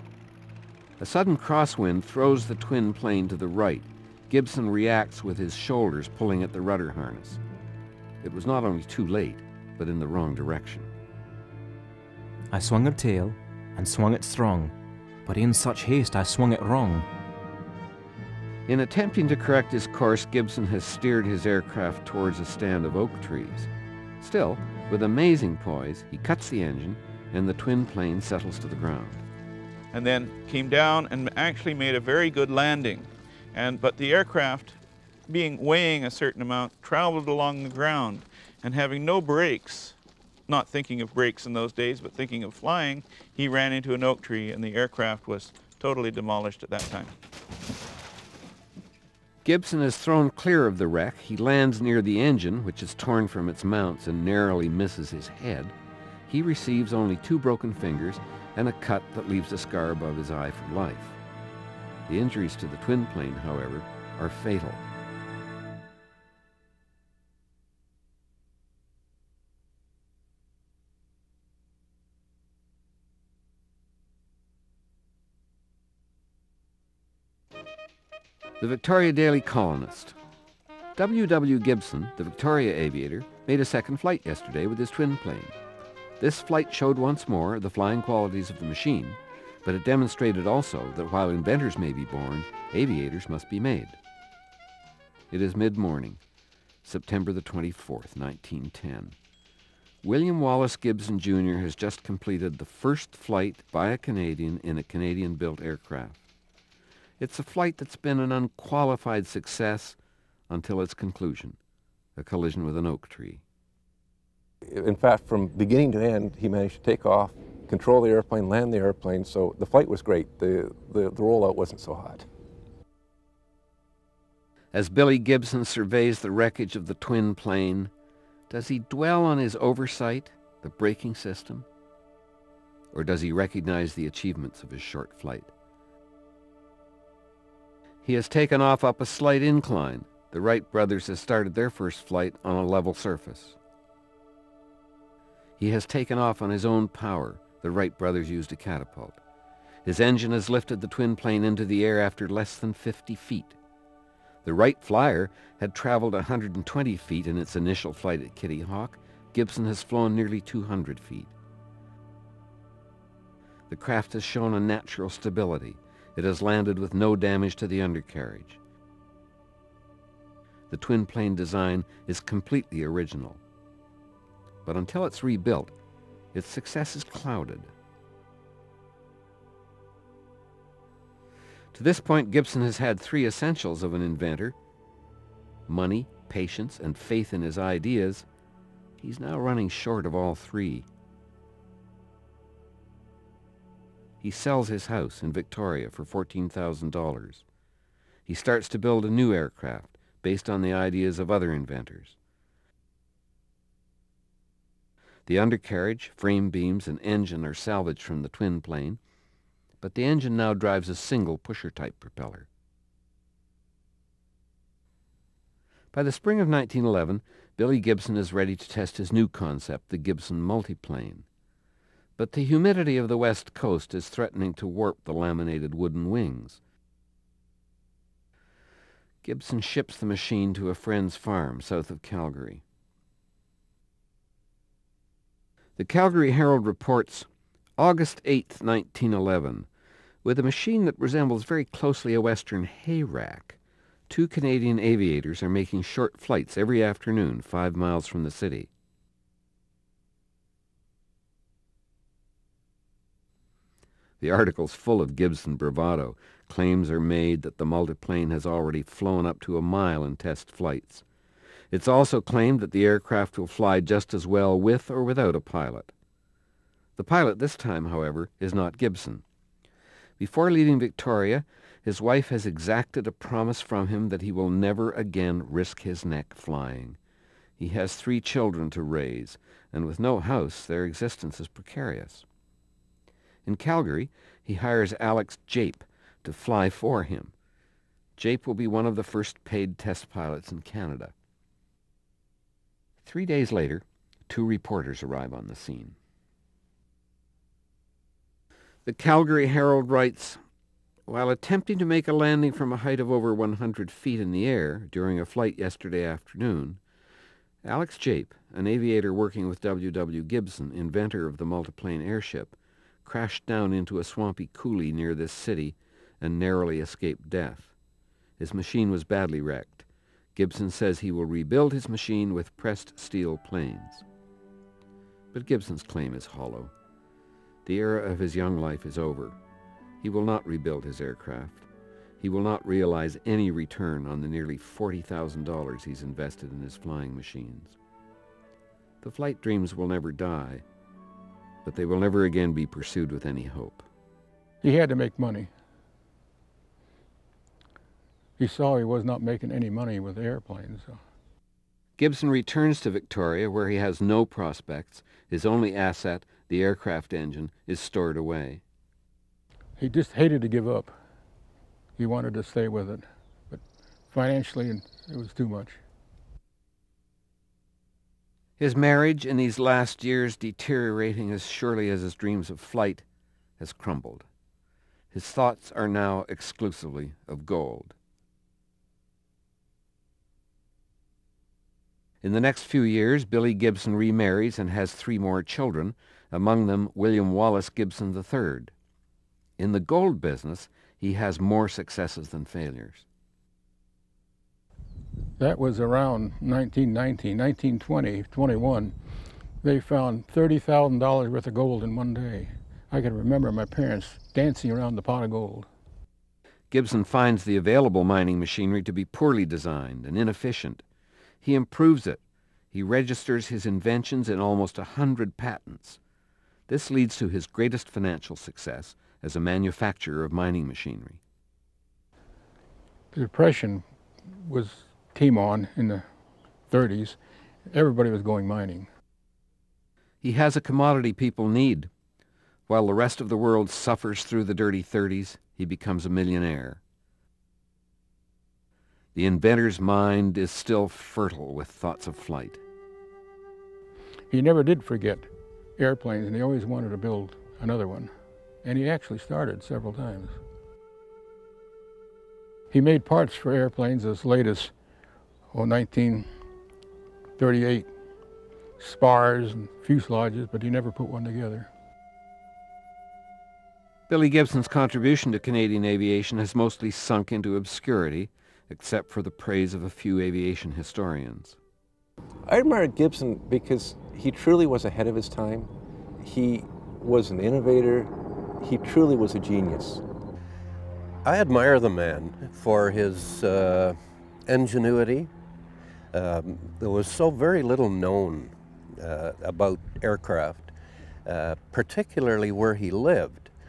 A sudden crosswind throws the twin plane to the right. Gibson reacts with his shoulders pulling at the rudder harness. It was not only too late, but in the wrong direction. I swung her tail, and swung it strong, but in such haste I swung it wrong. In attempting to correct his course, Gibson has steered his aircraft towards a stand of oak trees. Still, with amazing poise, he cuts the engine and the twin plane settles to the ground. And then came down and actually made a very good landing. And, but the aircraft, being weighing a certain amount, traveled along the ground and having no brakes, not thinking of brakes in those days, but thinking of flying, he ran into an oak tree and the aircraft was totally demolished at that time. Gibson is thrown clear of the wreck. He lands near the engine, which is torn from its mounts and narrowly misses his head. He receives only two broken fingers and a cut that leaves a scar above his eye for life. The injuries to the twin plane, however, are fatal. The Victoria Daily Colonist. W. W. Gibson, the Victoria aviator, made a second flight yesterday with his twin plane. This flight showed once more the flying qualities of the machine, but it demonstrated also that while inventors may be born, aviators must be made. It is mid-morning, September the 24th, 1910. William Wallace Gibson Jr. has just completed the first flight by a Canadian in a Canadian-built aircraft. It's a flight that's been an unqualified success until its conclusion, a collision with an oak tree. In fact, from beginning to end, he managed to take off, control the airplane, land the airplane, so the flight was great. The, the, the rollout wasn't so hot. As Billy Gibson surveys the wreckage of the twin plane, does he dwell on his oversight, the braking system? Or does he recognize the achievements of his short flight? He has taken off up a slight incline. The Wright brothers have started their first flight on a level surface. He has taken off on his own power. The Wright brothers used a catapult. His engine has lifted the twin plane into the air after less than 50 feet. The Wright Flyer had traveled 120 feet in its initial flight at Kitty Hawk. Gibson has flown nearly 200 feet. The craft has shown a natural stability. It has landed with no damage to the undercarriage. The twin plane design is completely original. But until it's rebuilt, its success is clouded. To this point, Gibson has had three essentials of an inventor money, patience, and faith in his ideas. He's now running short of all three. He sells his house in Victoria for $14,000. He starts to build a new aircraft based on the ideas of other inventors. The undercarriage, frame beams, and engine are salvaged from the twin plane, but the engine now drives a single pusher-type propeller. By the spring of 1911, Billy Gibson is ready to test his new concept, the Gibson multiplane. But the humidity of the west coast is threatening to warp the laminated wooden wings. Gibson ships the machine to a friend's farm south of Calgary. The Calgary Herald reports August 8, 1911, with a machine that resembles very closely a Western hay rack. Two Canadian aviators are making short flights every afternoon five miles from the city. The article's full of Gibson bravado. Claims are made that the multiplane has already flown up to a mile in test flights. It's also claimed that the aircraft will fly just as well with or without a pilot. The pilot this time, however, is not Gibson. Before leaving Victoria, his wife has exacted a promise from him that he will never again risk his neck flying. He has three children to raise, and with no house, their existence is precarious. In Calgary, he hires Alex Jape to fly for him. Jape will be one of the first paid test pilots in Canada. Three days later, two reporters arrive on the scene. The Calgary Herald writes, While attempting to make a landing from a height of over 100 feet in the air during a flight yesterday afternoon, Alex Jape, an aviator working with W. W. Gibson, inventor of the multiplane airship, crashed down into a swampy coulee near this city and narrowly escaped death. His machine was badly wrecked. Gibson says he will rebuild his machine with pressed steel planes. But Gibson's claim is hollow. The era of his young life is over. He will not rebuild his aircraft. He will not realize any return on the nearly $40,000 he's invested in his flying machines. The flight dreams will never die, but they will never again be pursued with any hope. He had to make money. He saw he was not making any money with airplanes. So. Gibson returns to Victoria where he has no prospects. His only asset, the aircraft engine, is stored away. He just hated to give up. He wanted to stay with it, but financially it was too much. His marriage in these last years, deteriorating as surely as his dreams of flight, has crumbled. His thoughts are now exclusively of gold. In the next few years, Billy Gibson remarries and has three more children, among them William Wallace Gibson III. In the gold business, he has more successes than failures. That was around 1919, 1920, 21. They found $30,000 worth of gold in one day. I can remember my parents dancing around the pot of gold. Gibson finds the available mining machinery to be poorly designed and inefficient. He improves it. He registers his inventions in almost a hundred patents. This leads to his greatest financial success as a manufacturer of mining machinery. The Depression was came on in the 30s. Everybody was going mining. He has a commodity people need. While the rest of the world suffers through the dirty 30s, he becomes a millionaire. The inventor's mind is still fertile with thoughts of flight. He never did forget airplanes, and he always wanted to build another one. And he actually started several times. He made parts for airplanes as late as oh, 1938, spars and fuselages, but he never put one together. Billy Gibson's contribution to Canadian aviation has mostly sunk into obscurity, except for the praise of a few aviation historians. I admire Gibson because he truly was ahead of his time. He was an innovator. He truly was a genius. I admire the man for his uh, ingenuity. Um, there was so very little known uh, about aircraft, uh, particularly where he lived.